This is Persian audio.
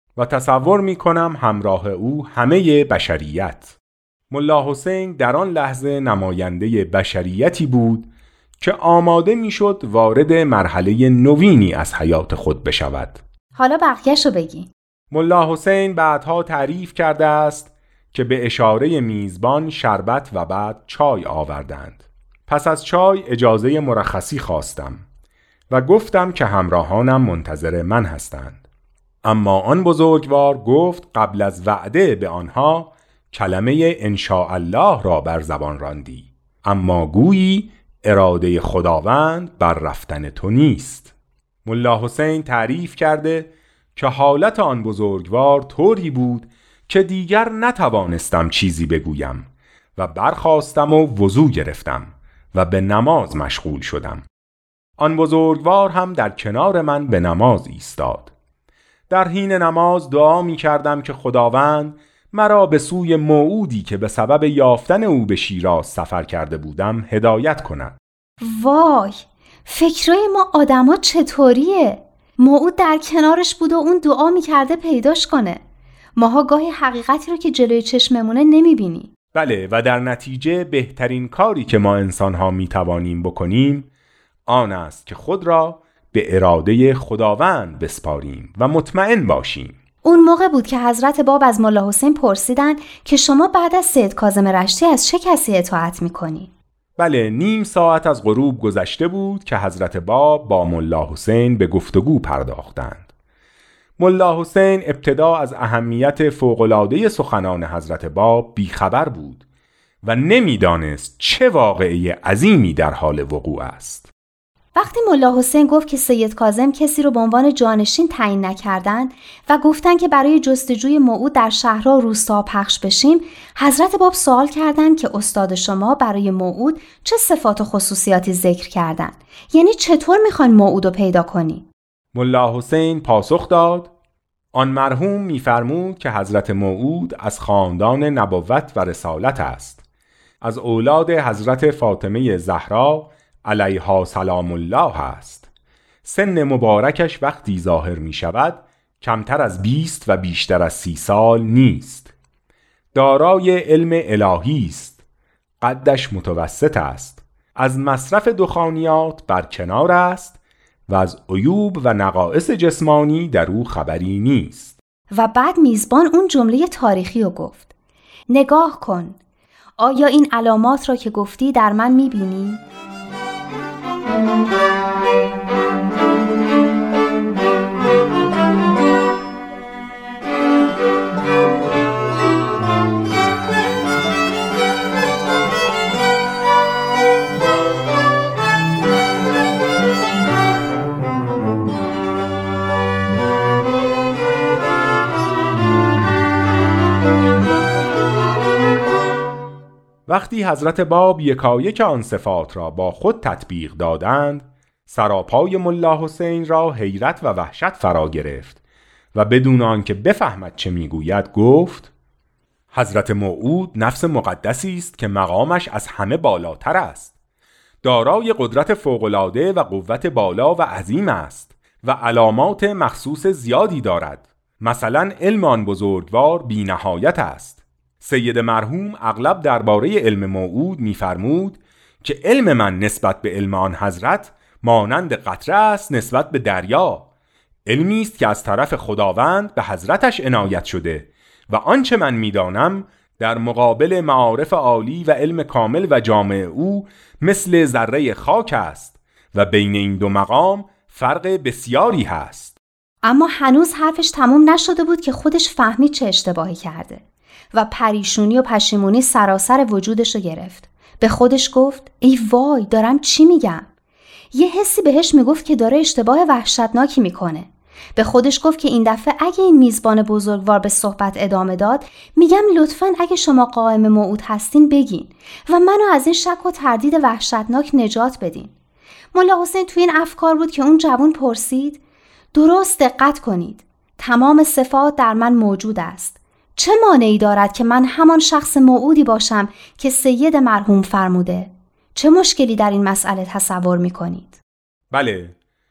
و تصور می‌کنم همراه او همه بشریت. ملا حسین در آن لحظه نماینده بشریتی بود که آماده می‌شد وارد مرحله نوینی از حیات خود بشود. حالا بقیهشو بگی. ملا حسین بعدها تعریف کرده است که به اشاره میزبان شربت و بعد چای آوردند. پس از چای اجازه مرخصی خواستم و گفتم که همراهانم منتظر من هستند اما آن بزرگوار گفت قبل از وعده به آنها کلمه الله را بر زبان راندی. اما گویی اراده خداوند بر رفتن تو نیست. ملا حسین تعریف کرده که حالت آن بزرگوار طوری بود که دیگر نتوانستم چیزی بگویم و برخواستم و وضوع گرفتم و به نماز مشغول شدم. آن بزرگوار هم در کنار من به نماز ایستاد. در حین نماز دعا می کردم که خداوند مرا به سوی موعودی که به سبب یافتن او به شیراز سفر کرده بودم هدایت کند. وای فکرای ما آدما چطوریه؟ موعود در کنارش بود و اون دعا می کرده پیداش کنه. ماها گاهی حقیقتی رو که جلوی چشممونه نمی بینی. بله و در نتیجه بهترین کاری که ما انسانها می توانیم بکنیم آن است که خود را به اراده خداوند بسپاریم و مطمئن باشیم. اون موقع بود که حضرت باب از ملا حسین پرسیدن که شما بعد از سید کازم رشتی از چه کسی اطاعت می‌کنی؟ بله نیم ساعت از غروب گذشته بود که حضرت باب با ملا حسین به گفتگو پرداختند. ملا حسین ابتدا از اهمیت فوقلاده سخنان حضرت باب بیخبر بود و نمی‌دانست چه واقعه عظیمی در حال وقوع است. وقتی ملا حسین گفت که سید کازم کسی رو به عنوان جانشین تعیین نکردند و گفتن که برای جستجوی موعود در شهرها روستا پخش بشیم حضرت باب سوال کردند که استاد شما برای موعود چه صفات و خصوصیاتی ذکر کردند. یعنی چطور می‌خواین موعود رو پیدا کنی؟ ملا حسین پاسخ داد آن مرحوم میفرمود که حضرت موعود از خاندان نبوت و رسالت است. از اولاد حضرت فاطمه زهرا علیها سلام الله است. سن مبارکش وقتی ظاهر می شود کمتر از بیست و بیشتر از سی سال نیست. دارای علم الهی است. قدش متوسط است. از مصرف دخانیات بر کنار است و از عیوب و نقائص جسمانی در او خبری نیست. و بعد میزبان اون جمله تاریخی رو گفت. نگاه کن. آیا این علامات را که گفتی در من می‌بینی؟ Thank you. وقتی حضرت باب یکایک آن صفات را با خود تطبیق دادند سراپای ملا حسین را حیرت و وحشت فرا گرفت و بدون آنکه بفهمد چه می‌گوید گفت حضرت موعود نفس مقدسی است که مقامش از همه بالاتر است. دارای قدرت فوقالعاده و قوت بالا و عظیم است و علامات مخصوص زیادی دارد. مثلا علم آن بزرگوار بی نهایت است. سید مرحوم اغلب درباره علم موعود میفرمود که علم من نسبت به علم آن حضرت مانند قطره است نسبت به دریا. علمی است که از طرف خداوند به حضرتش عنایت شده و آنچه من می‌دانم در مقابل معارف عالی و علم کامل و جامع او مثل ذره خاک است و بین این دو مقام فرق بسیاری هست. اما هنوز حرفش تموم نشده بود که خودش فهمید چه اشتباهی کرده. و پریشونی و پشیمونی سراسر وجودش رو گرفت. به خودش گفت ای وای دارم چی میگم؟ یه حسی بهش می‌گفت که داره اشتباه وحشتناکی می‌کنه. به خودش گفت که این دفعه اگه این میزبان بزرگوار به صحبت ادامه داد میگم لطفا اگه شما قائم موعود هستین بگین و منو از این شک و تردید وحشتناک نجات بدین. ملا حسین تو این افکار بود که اون جوون پرسید درست دقت کنید تمام صفات در من موجود است. چه مانعی دارد که من همان شخص موعودی باشم که سید مرحوم فرموده؟ چه مشکلی در این مسئله تصور می کنید؟ بله